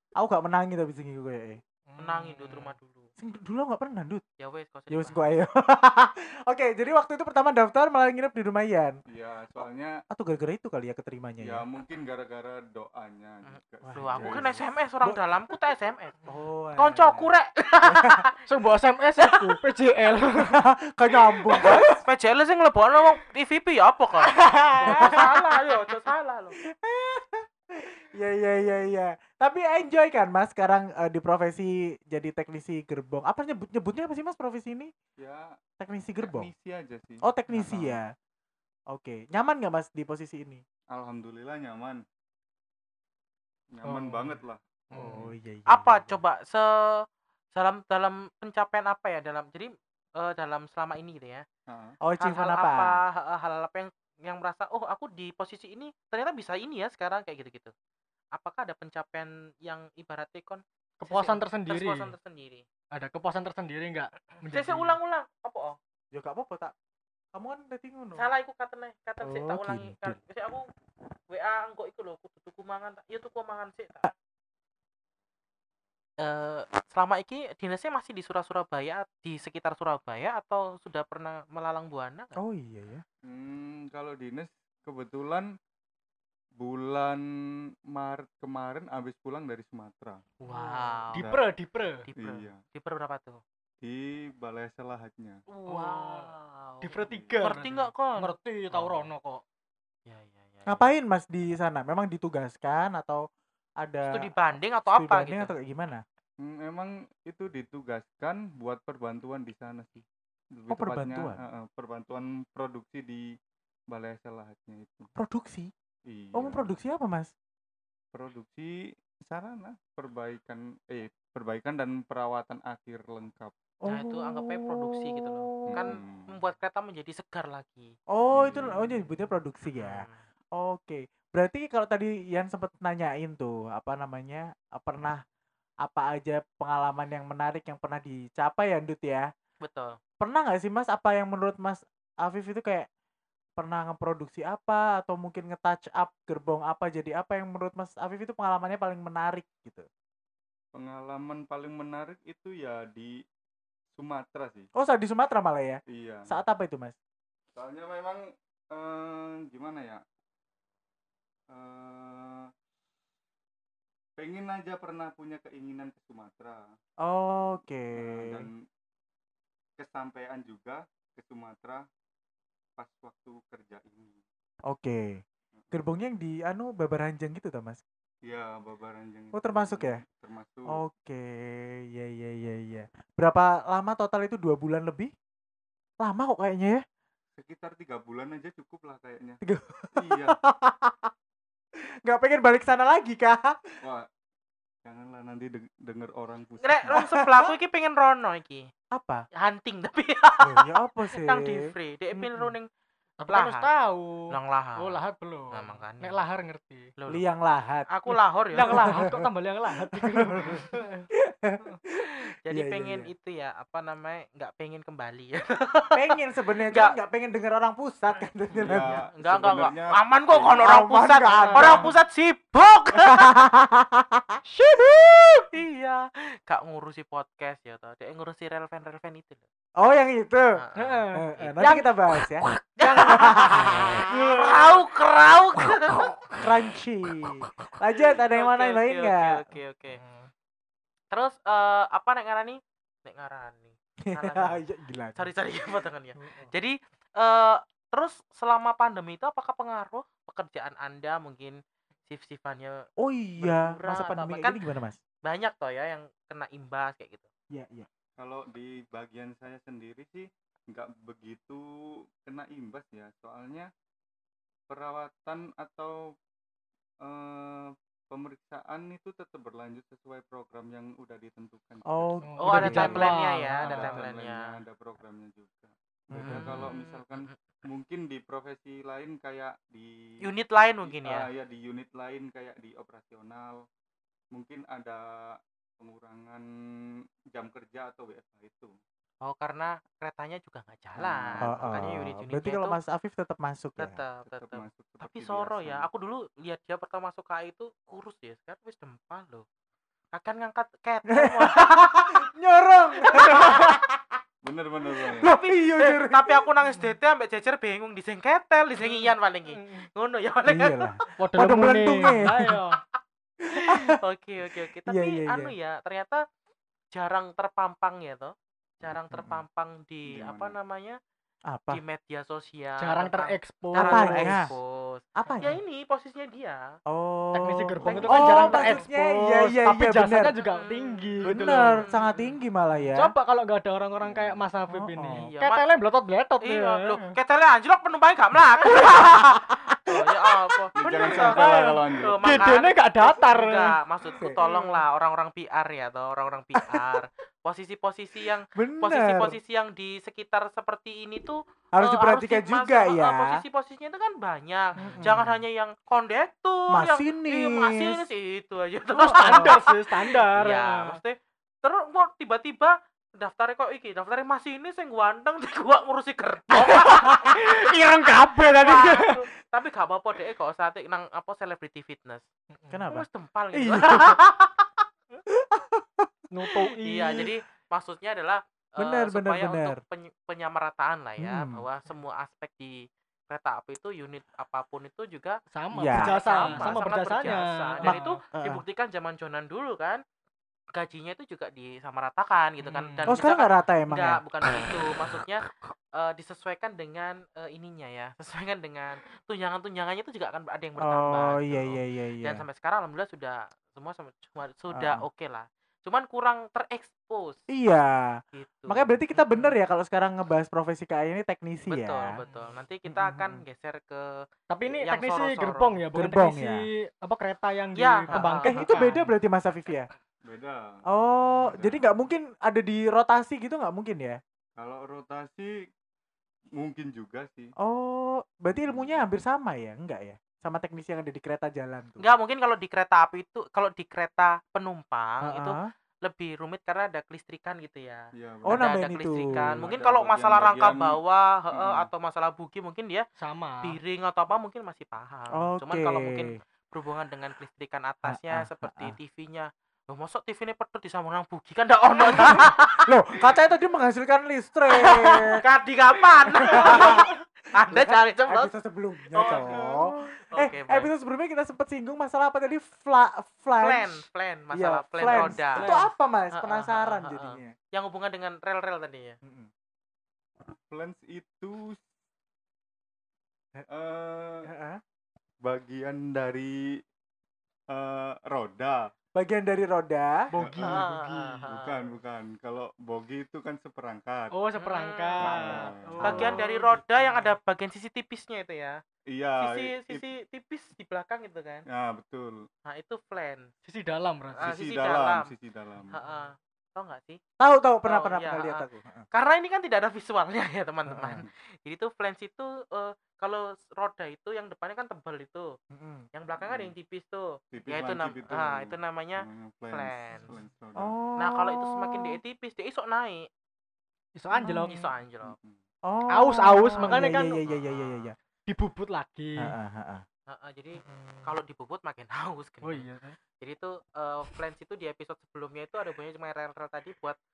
Aku gak menangi tapi sing iku kayak Menangi Dut rumah dulu. Sing dulu aku gak pernah, Ndut. Ya wes Ya wis kok ayo. Oke, jadi waktu itu pertama daftar malah nginep di rumah Ian. ya soalnya Atau gara-gara itu kali ya keterimanya ya ya? mungkin gara-gara doanya Mm. juga Wah, aku iya, kan iya. SMS orang Bo- dalamku tak SMS. Oh. Koncoku rek. Sing mbok SMS aku PJL. Kan nyambung, guys. PJL sing nglebokno wong TVP ya apa kan? Salah yo, salah lho. Iya iya iya iya. Tapi enjoy kan Mas sekarang eh, di profesi jadi teknisi gerbong. Apa nyebut nyebutnya apa sih Mas profesi ini? ya Teknisi gerbong. teknisi aja sih Oh, teknisi Heeh. ya. Oke, nyaman nggak Mas di posisi ini? alhamdulillah nyaman nyaman Oh. banget lah Oh iya iya. Apa iya. coba se dalam dalam pencapaian apa ya dalam jadi eh, dalam selama ini gitu ya. Heeh. Oh, Hal-hal apa? apa? hal- Hal-hal apa yang yang merasa oh aku di posisi ini ternyata bisa ini ya sekarang kayak gitu-gitu. Apakah ada pencapaian yang ibaratnya kon Kepuasan sisi- tersendiri. Kepuasan tersendiri. Ada kepuasan tersendiri enggak? Saya saya ulang-ulang. Apa oh? Ya gak apa-apa tak. Kamu kan tadi ngono. Salah iku katene, kata sik tak Oh, ulangi. Kan aku WA engko iku lho kudu tuku mangan tak. Ya tuku mangan sik tak. Eh selama iki dinasnya masih di Surah Surabaya di sekitar Surabaya atau sudah pernah melalang buana nggak? Oh iya ya. Hmm, kalau dinas kebetulan bulan Maret kemarin habis pulang dari Sumatera. Wow. di pre di pre Di Iya, di berapa tuh? di Balai Selahatnya. Wow. di pre tiga Ngerti nggak kok? ngerti tahu Oh. Rono kok Ya, ya, ya. Ngapain Mas di sana? Memang ditugaskan atau ada Studi banding atau studi apa banding gitu? atau kayak gimana? Hmm, emang itu ditugaskan buat perbantuan di sana sih. Lebih Oh, tepatnya, perbantuan? eh, perbantuan produksi di Balai Selahatnya itu. Produksi. Iya. Oh, memproduksi apa, Mas? produksi sarana perbaikan eh perbaikan dan perawatan akhir lengkap. Nah, itu anggapnya produksi gitu loh. Kan Hmm. membuat kereta menjadi segar lagi. Oh, itu Iya. oh nyebutnya produksi ya. Hmm. Oke. Berarti kalau tadi Ian sempat nanyain tuh, apa namanya? Pernah apa aja pengalaman yang menarik yang pernah dicapai ya, Dut ya? Betul. Pernah nggak sih, Mas, apa yang menurut Mas Afif itu kayak pernah ngeproduksi apa atau mungkin nge-touch up gerbong apa jadi apa yang menurut Mas Afif itu pengalamannya paling menarik gitu? Pengalaman paling menarik itu ya di Sumatera sih. Oh, saat di Sumatera malah ya? Iya. Saat apa itu, Mas? Soalnya memang eh, gimana ya? Eh, pengen aja pernah punya keinginan ke Sumatera. Oke. Nah, dan kesampaian juga ke Sumatera pas waktu kerja ini. Oke. Gerbongnya yang di anu Babaranjang gitu toh, Mas? Ya, Babaranjang. Oh, termasuk ya? Termasuk. Oke, ya ya ya ya. Berapa lama total itu dua bulan lebih? Lama kok kayaknya ya? Sekitar tiga bulan aja cukup lah kayaknya. Tiga- iya. Nggak pengen balik sana lagi kah? Wah, janganlah nanti deng- denger orang pusing. Nek rong sebelahku iki pengen rono iki. Apa? Hunting tapi Eh, ya apa sih? nang di free. Dek pengen Mm-mm. roning tapi kan harus Lahat. tahu nang lahan. oh lahat belum Nah, makanya. nek lahar ngerti Loh. Liang lahat. Aku lahor ya. yang lahat kok tambah yang lahat Jadi Iya, iya, pengen iya. itu ya, apa namanya? nggak pengen kembali ya. pengen sebenarnya Nggak. cuma nggak pengen dengar orang pusat kan Ya, Enggak, enggak, enggak. Aman kok kalau orang Aman, pusat. Orang pusat sibuk. sibuk. Iya. Gak ngurusi podcast ya toh. Dia ngurusi relevan-relevan itu loh. oh yang itu Nah, Eh, eh, nanti Yang- kita bahas ya Krauk, krauk. crunchy lanjut ada yang mana yang lain oke, nggak Oke, oke. Terus eh apa nek ngarani? Nek ngarani. Gila Cari-cari apa tangannya. Jadi eh terus selama pandemi itu apakah pengaruh pekerjaan Anda mungkin shift-shiftannya oh iya masa pandemi Kan- gimana mas banyak toh ya yang kena imbas kayak gitu. iya iya Kalau di bagian saya sendiri sih nggak begitu kena imbas ya, soalnya perawatan atau eh, pemeriksaan itu tetap berlanjut sesuai program yang udah ditentukan. juga. oh Oh, Udah ada timeline-nya ya, ada Ada timeline-nya. ada programnya juga. Beda Hmm. kalau misalkan mungkin di profesi lain kayak di unit lain mungkin ya. ya di unit lain kayak di operasional mungkin ada pengurangan jam kerja atau WFH itu. Oh, karena keretanya juga nggak jalan. Oh, Makanya oh. unit-unitnya berarti kalau itu Mas Afif tetap masuk ya tetap Tetap tetap. masuk Tapi soro biasa. ya. Aku dulu lihat dia pertama masuk KAI itu kurus ya. Sekarang wis dempal loh. Akan ngangkat ketel. Wah. nyorong Bener bener bener. tapi iya Eh, tapi aku nangis DT ambek jejer bingung di ketel, di Ian paling ki. Ngono ya paling. iya lemune. melentungnya. Ayo. Oke oke oke. Tapi iya, iya. anu ya, ternyata jarang terpampang ya toh. Jarang terpampang di Di apa namanya? apa Di media sosial. Jarang terekspos. Apanya? terekspos. apa Ya ini posisinya dia. oh Teknisi gerbong itu Oh, kan jarang maksudnya, terekspos. iya, iya, tapi iya, jasanya benar. juga tinggi gitu bener loh. sangat tinggi malah ya Coba kalau nggak ada orang-orang kayak Mas Afif Oh, ini. oh. Iya, Ketelnya bletot-bletot Iya, ya. loh, ketelnya anjlok penumpangnya gak melaku. oh, ya apa? Jangan sampai lah kalau anjir. Tuh, Dedene makanya- nggak datar. Enggak, maksudku tolonglah orang-orang PR ya atau orang-orang PR. Posisi-posisi yang posisi-posisi yang di sekitar seperti ini tuh harus eh, diperhatikan di- juga ya eh, Posisi-posisinya itu kan banyak. Mm-mm. Jangan hanya yang kondektur, yang Masinis. iya, masinis itu aja tuh. Oh, standar sih, standar. Iya, maksudnya terus kok tiba-tiba daftarnya kok iki, daftarnya masinis yang ganteng di gua ngurusi gerbong. Ireng kabeh tadi. Tapi gak apa-apa deh kok saat nang apa celebrity fitness. kenapa Wis tempal gitu. Iya. nutui iya jadi maksudnya adalah eh, Benar, benar, supaya benar. untuk peny- penyamarataan lah ya Hmm. bahwa semua aspek di kereta api itu unit apa pun itu juga sama Iya. berjasa sama, sama, sangat berjasanya berjasa. dan Mak- itu Heeh. dibuktikan zaman Jonan dulu kan gajinya itu juga disamaratakan gitu kan Hmm. dan Oh sekarang nggak rata emang Enggak, ya? bukan begitu. Maksudnya eh, disesuaikan dengan eh, ininya ya, sesuaikan dengan tunjangan-tunjangannya itu juga akan ada yang bertambah. Oh gitu iya loh. iya iya iya. Dan sampai sekarang alhamdulillah sudah semua sama- cuma- sudah Ah. oke lah. Cuman kurang terekspos Iya. gitu. Makanya berarti kita bener ya kalau sekarang ngebahas profesi KAI ini teknisi Betul, ya. betul. Nanti kita akan geser ke tapi ini yang teknisi soro-soro. gerbong ya bukan Gerbong teknisi apa kereta yang Ya, dikembangkan Eh itu beda berarti Mas Afif ya? Beda Oh, Beda. jadi nggak mungkin ada di rotasi gitu nggak mungkin ya? kalau rotasi mungkin juga sih Oh, berarti ilmunya hampir sama ya? Enggak ya? Sama teknisi yang ada di kereta jalan tuh. Enggak, mungkin kalau di kereta api itu kalau di kereta penumpang itu Heeh. lebih rumit karena ada kelistrikan gitu ya. Iya, Oh, ada, ada nambahin itu. kelistrikan. Mungkin Ada kalau masalah rangka bagian-bagian- bawah heeh, Mm-mm. atau masalah bugi mungkin dia sama piring atau apa mungkin masih paham. Cuman kalau mungkin berhubungan dengan kelistrikan atasnya Ah, ah, seperti ah. TV-nya. Loh, mosok TV ini pedot disambung nang bugi kan ndak ono. Loh, katanya tadi menghasilkan listrik. Kadi kapan? Anda cari cepet. episode sebelumnya, Oh, Cok. Oke, eh, baik. episode sebelumnya kita sempat singgung masalah apa tadi? Fla, plan, flange. plan, Iya, masalah plan flange. roda. Itu apa, Mas? Penasaran ah, ah, ah. jadinya. Yang hubungan dengan rel-rel tadi ya. Mm-mm. Plans itu Heeh. bagian dari eh, roda Bagian dari roda. bogi Ah, bogi ah, ah. bukan bukan kalau bogi itu kan seperangkat oh seperangkat Hmm. Oh. Bagian dari roda yang ada bagian sisi tipisnya itu ya. iya Sisi i- sisi tipis di belakang gitu kan. nah betul Nah, itu plan. sisi dalam berarti Ah, sisi, sisi dalam, dalam. sisi dalam Heeh. Tahu nggak sih? Tahu tahu pernah Tahu, pernah iya, pernah lihat ah. aku. Karena ini kan tidak ada visualnya ya, teman-teman. Jadi tuh flange itu eh, kalau roda itu yang depannya kan tebal itu. Yang belakangnya ada yang tipis tuh. Tipis Ya itu nam lancip ah, itu namanya namanya flange. Oh. Nah, kalau itu semakin dia tipis, dia isok naik. iso anjlok Iso anjlok. Mm-mm. Oh. Aus, aus, makanya Iya, kan- Iya iya iya iya iya. dibubut lagi Heeh, heeh. Heeh, jadi kalau dibubut makin haus kan. oh iya Jadi itu eh, flange itu di episode sebelumnya itu ada banyak cuma rel-rel tadi buat